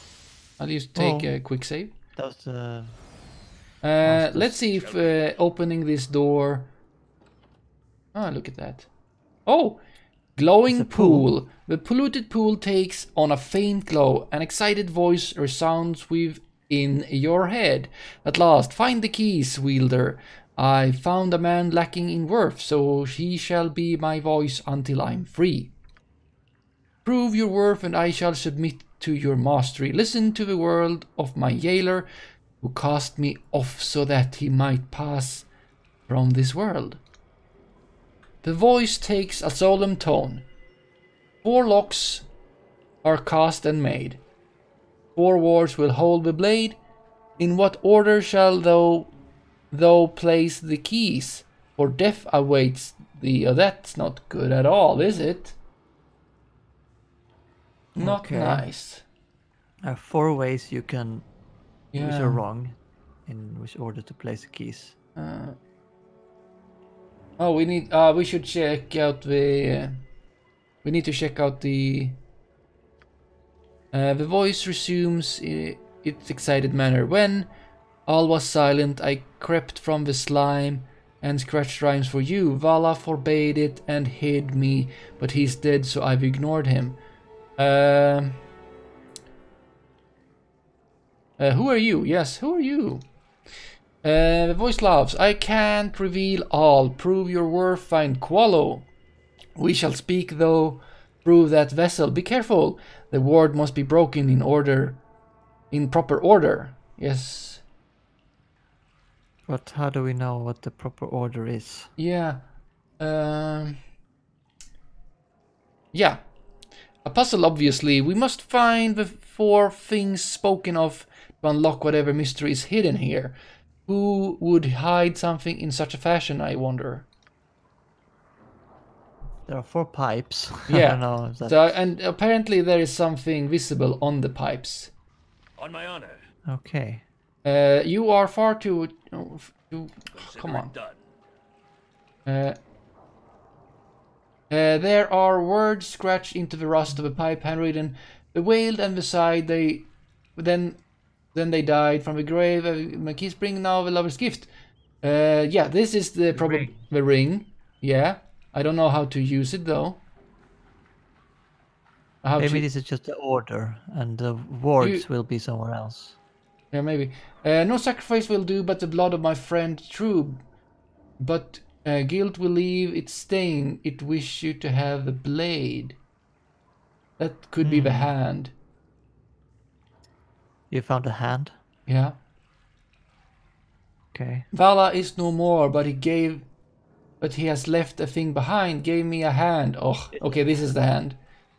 I'll just take Oh. a quick save. that was the Uh, let's see if uh, opening this door. Ah, look at that. Oh, glowing pool. pool. The polluted pool takes on a faint glow. An excited voice resounds within your head. At last, find the keys, wielder. I found a man lacking in worth, so he shall be my voice until I'm free. Prove your worth, and I shall submit to your mastery. Listen to the word of my jailer, who cast me off so that he might pass from this world. The voice takes a solemn tone. Four locks are cast and made. Four wards will hold the blade. In what order shall thou thou place the keys? For death awaits thee. Oh, that's not good at all, is it? Not Okay. nice. there are four ways you can which Yeah. are wrong in which order to place the keys. Uh, oh, we need. Uh, we should check out the. Uh, we need to check out the. Uh, the voice resumes its excited manner. When all was silent, I crept from the slime and scratched rhymes for you. Vala forbade it and hid me, but he's dead, so I've ignored him. Um. uh, who are you? Yes, who are you? Uh, the voice laughs. I can't reveal all. Prove your worth, find Quallo. We shall speak, though. Prove that vessel. Be careful. The ward must be broken in order, in proper order. Yes. But how do we know what the proper order is? Yeah. Um. Yeah. A puzzle, obviously. We must find the four things spoken of to unlock whatever mystery is hidden here. Who would hide something in such a fashion, I wonder? There are four pipes. Yeah. I don't know if that... So, and apparently there is something visible on the pipes. On my honor. Okay. Uh, you are far too... oh, too come on. done. Uh, uh, there are words scratched into the rust of a pipe, handwritten. They wailed and sighed. They then, then they died from the grave. Uh, my keys bring now the lover's gift. Uh, yeah, this is the probably ring. the ring. Yeah, I don't know how to use it though. How Maybe to, this is just the order, and the wards will be somewhere else. Yeah, maybe. Uh, no sacrifice will do, but the blood of my friend true. But uh, guilt will leave its stain. It wish you to have the blade. That could be the Hmm. hand. You found a hand? Yeah. Okay. Vala is no more, but he gave, but he has left a thing behind. Gave me a hand. Oh, okay, this is the hand,